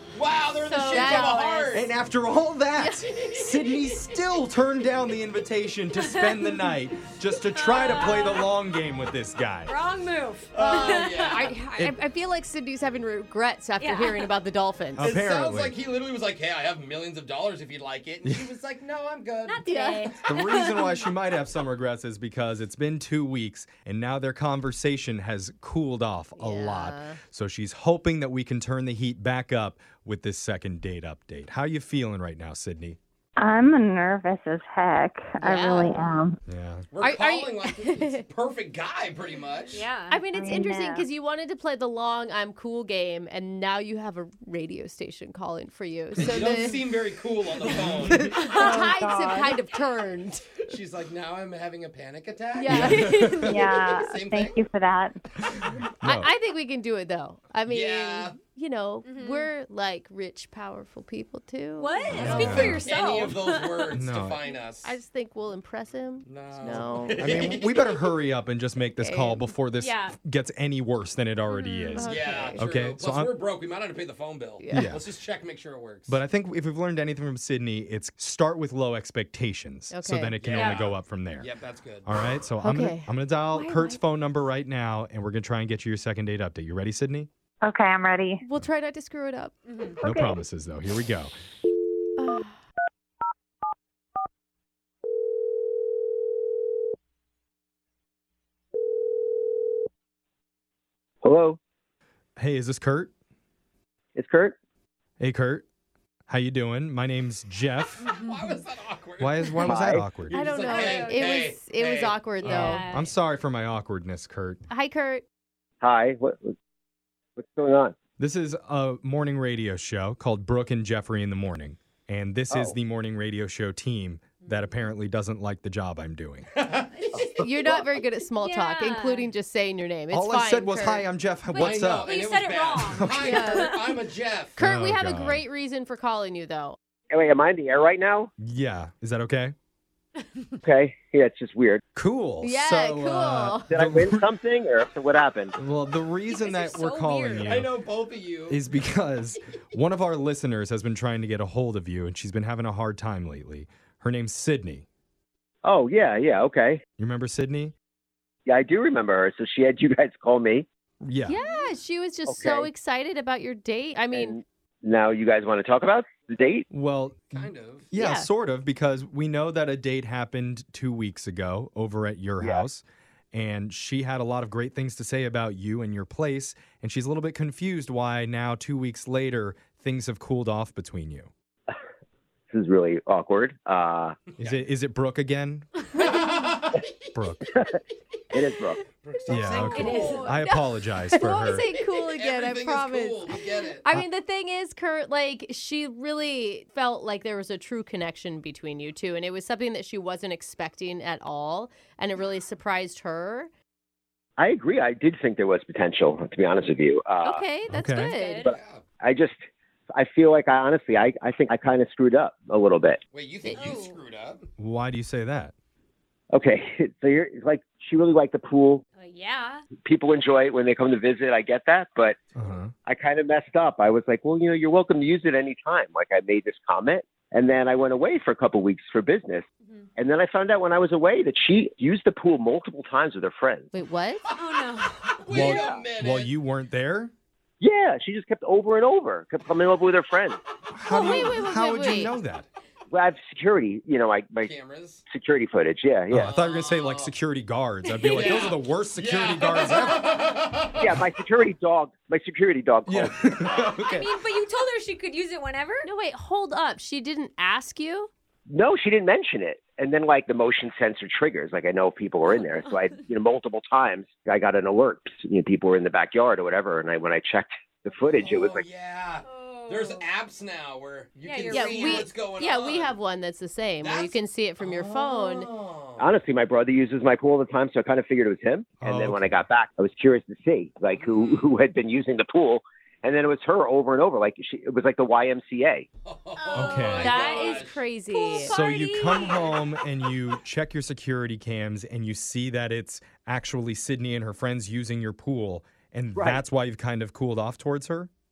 Wow, they're in the So shape of a jealous. heart. And after all that, Sydney still turned down the invitation to spend the night just to try to play the long game with this guy. Wrong move. Oh, yeah. I, I, I feel like Sydney's having regrets after Yeah. hearing about the dolphins. Uh, it sounds apparently. like he literally was like, "Hey, I have millions of dollars if you'd like it," and she was like, "No, I'm good." Not today. The reason why she might have some regrets is because it's been two weeks and now their conversation has cooled off a lot. Yeah. So she's hoping that we can turn the heat back up with this second date update. How you feeling right now, Sydney? I'm nervous as heck. I really am. Yeah. We're Are- are you- calling like it's a perfect guy, pretty much. Yeah. I mean, it's interesting yeah. because you wanted to play the long "I'm cool" game, and now you have a radio station calling for you. So You don't the, seem very cool on the phone. the tides have kind of turned. She's like, "Now I'm having a panic attack." Yeah, Yeah. Same Thank thing. you for that. No. I, I think we can do it though. I mean, Yeah. you know, we're like rich, powerful people too. What? I Speak don't for know. Any of yourself. those words No. define us. I just think we'll impress him. No. No. I mean, we better hurry up and just make this call Okay. Mm-hmm. Oh, before this Yeah. f- gets any worse than it already is. Yeah. True. Okay, Plus, so I'm- we're broke. We might have to pay the phone bill. Yeah. Yeah. Let's just check, make sure it works. But I think if we've learned anything from Sydney, it's start with low expectations, so Okay. then it can Yeah. only go up from there. yep, that's good. All right, so I'm gonna Okay. I'm gonna dial Why am Kurt's I- phone number right now, and we're gonna try and get you your second date update. You ready, Sydney? Okay, I'm ready. We'll try not to screw it up. No Okay. promises though. Here we go. Uh, Hello, Hey, is this Kurt? it's Kurt. Hey, Kurt, how you doing? My name's Jeff. Why was that awkward? Why is why was that Hi. awkward? Oh, I You're just don't know. like, hey, it hey, was it was hey. awkward though. Yeah. I'm sorry for my awkwardness, Kurt. Hi, Kurt. Hi, what what's going on? This is a morning radio show called Brooke and Jeffrey in the Morning, and this is Oh. the morning radio show team that apparently doesn't like the job I'm doing. You're not very good at small talk, Yeah. including just saying your name. It's All fine, I said was, Kurt. "Hi, I'm Jeff. What's I know, up?" and was You said it bad. wrong. Hi, Yeah. Kurt, I'm a Jeff. Kurt, we Oh, have a God. great reason for calling you, though. Hey, wait, am I in the air right now? Yeah, is that okay? Okay. Yeah, it's just weird. Cool. Yeah, so, cool. uh, Did I win something or so what happened? well, the reason guys that are we're so calling weird. you I know both of you. is because one of our listeners has been trying to get a hold of you, and she's been having a hard time lately. Her name's Sydney. Oh, yeah, yeah, okay. You remember Sydney? Yeah, I do remember her. So she had you guys call me. Yeah. Yeah, she was just so Okay. excited about your date. I mean, and now you guys want to talk about the date? Well, kind of. yeah, Yeah. sort of, because we know that a date happened two weeks ago over at your Yeah. house, and she had a lot of great things to say about you and your place, and she's a little bit confused why now, two weeks later, things have cooled off between you. This is really awkward. Uh, Is it is it Brooke again? Brooke. it is Brooke. Brooke, stop Yeah, saying okay. cool. It is. I apologize for don't her. Uh, say cool again, I Everything promise. Is cool. We get it. I mean, the thing is, Kurt, like, she really felt like there was a true connection between you two. And it was something that she wasn't expecting at all. And it really surprised her. I agree. I did think there was potential, to be honest with you. Uh, okay, that's okay. good. Good. I just, I feel like I honestly, I, I think I kind of screwed up a little bit. Wait, you think you Oh. screwed up? Why do you say that? Okay, so you're like, she really liked the pool. Uh, yeah. People enjoy it when they come to visit. I get that, but Uh-huh. I kind of messed up. I was like, well, you know, you're welcome to use it any time. Like I made this comment, and then I went away for a couple weeks for business, Mhm. and then I found out when I was away that she used the pool multiple times with her friends. Wait, what? Oh Wait Well- a minute. Well, you weren't there. Yeah, she just kept over and over, kept coming over with her friends. How, Well, do you, wait, wait, wait, how wait, would you wait. know that? Well, I have security, you know, I my cameras. security footage. Yeah, Oh, yeah. I thought you were gonna say like security guards. I'd be like, those are the worst security Yeah. guards ever. yeah, my security dog, my security dog called. Yeah. no. I okay. mean, but you told her she could use it whenever. No, wait, hold up. She didn't ask you? No, she didn't mention it. And then like the motion sensor triggers, like I know people were in there. So I, you know, multiple times I got an alert. You know, people were in the backyard or whatever. And I, when I checked the footage, it was Oh, like, yeah. There's apps now where you Yeah, can you're see Yeah, right. we, what's going yeah on. we have one that's the same where you That's- can see it from your phone. Oh. honestly, my brother uses my pool all the time, so I kind of figured it was him. And Oh, then when okay. Mm-hmm. I got back, I was curious to see like who who had been using the pool. And then it was her over and over. Like she, it was like the YMCA. Oh Okay. my That is gosh. crazy. Cool. So you Party. come home and you check your security cams and you see that it's actually Sydney and her friends using your pool, and Right. that's why you've kind of cooled off towards her.